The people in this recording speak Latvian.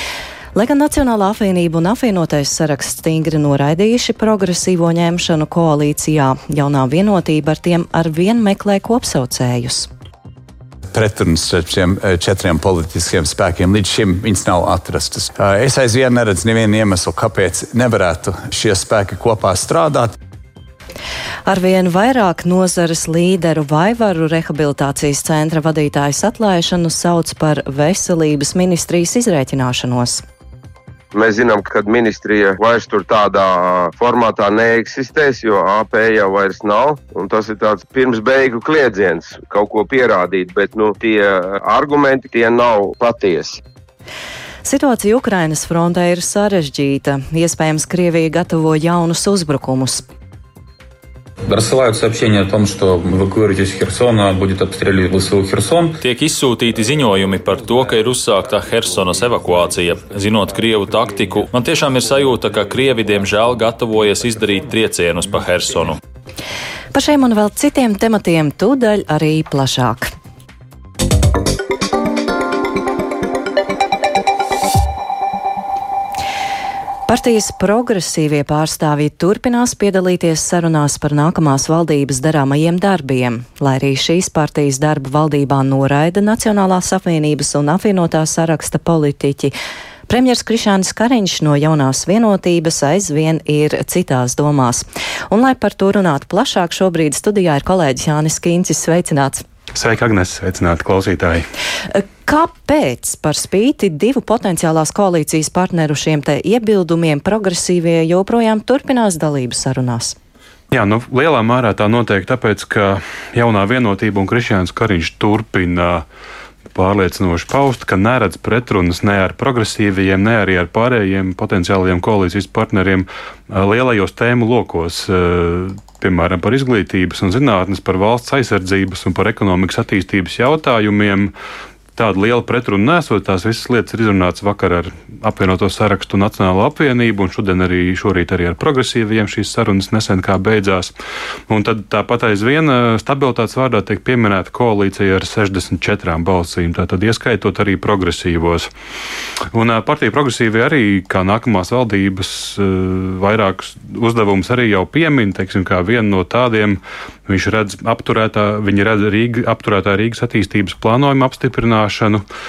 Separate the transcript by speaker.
Speaker 1: Lai gan Nacionālā apvienība un apvienotais saraksts stingri noraidījuši progresīvo ņemšanu koalīcijā, jaunā vienotība ar tiem ar vien meklē kopsaucējus
Speaker 2: pretrunas starp šiem eh, četriem politiskiem spēkiem. Līdz šim viņas nav atrastas. Eh, es aizvien neredzu nevienu iemeslu, kāpēc nevarētu šie spēki kopā strādāt.
Speaker 1: Arvien vairāk nozares līderu Vaivaru rehabilitācijas centra vadītājs atlaišanu sauc par veselības ministrijas izrēķināšanos.
Speaker 3: Mēs zinām, ka ministrija vairs tur tādā formātā neeksistēs, jo AP jau vairs nav. Tas ir tāds pirms beigu kliedziens, kaut ko pierādīt, bet nu, tie argumenti tie nav patiesi.
Speaker 1: Situācija Ukrainas frontē ir sarežģīta. Iespējams, Krievija gatavo jaunus uzbrukumus.
Speaker 4: Рассылают сообщения о том, что эвакуируйтесь из Херсона, будет обстреливать ВСУ Херсон.
Speaker 5: Tiek izsūtīti ziņojumi par to, ka ir uzsākta Hersonas evakuācija. Zinot Krievu taktiku, man tiešām ir sajūta, ka Krievi diemžēl gatavojas izdarīt triecienus pa Hersonu.
Speaker 1: Par šiem un vēl citiem tematiem tūdaļ arī plašāk. Partijas progresīvie pārstāvji turpinās piedalīties sarunās par nākamās valdības darāmajiem darbiem, lai arī šīs partijas darbu valdībā noraida Nacionālās apvienības un apvienotā saraksta politiķi. Premjers Krišāns Kariņš no jaunās vienotības aizvien ir citās domās. Un, lai par to runātu plašāk, šobrīd studijā ir kolēģis Jānis Kīncis. Sveicināts!
Speaker 6: Sveika, Agnēs, sveicināti klausītāji!
Speaker 1: Kāpēc par spīti divu potenciālās koalīcijas partneru šiem te iebildumiem progresīvie joprojām turpinās dalības sarunās?
Speaker 6: Jā, nu, lielā mērā tā notiek tāpēc, ka jaunā vienotība un Krišjāns Kariņš turpina pārliecinoši paust, ka neredz pretrunas ne ar progresīvajiem, ne arī ar pārējiem potenciālajiem koalīcijas partneriem lielajos tēmu lokos piemēram, par izglītības un zinātnes, par valsts aizsardzības un par ekonomikas attīstības jautājumiem tāda liela pretruna nesot. Tās visas lietas ir izrunātas vakar ar apvienoto sarakstu Nacionālo apvienību, un šodien arī šorīt arī ar progresīviem šīs sarunas nesen kā beidzās. Un tad tāpat aizvien stabilitātes vārdā tiek pieminēta koalīcija ar 64 balsīm, tātad ieskaitot arī progresīvos. Un partija progresīvi arī kā nākamās valdības vairākus uzdevumus arī jau piemin, teiksim, kā vienu no tādiem viņš redz apturētā, viņi redz Rīga, apturētā Rīgas attīstības plānojuma apstiprināšanu.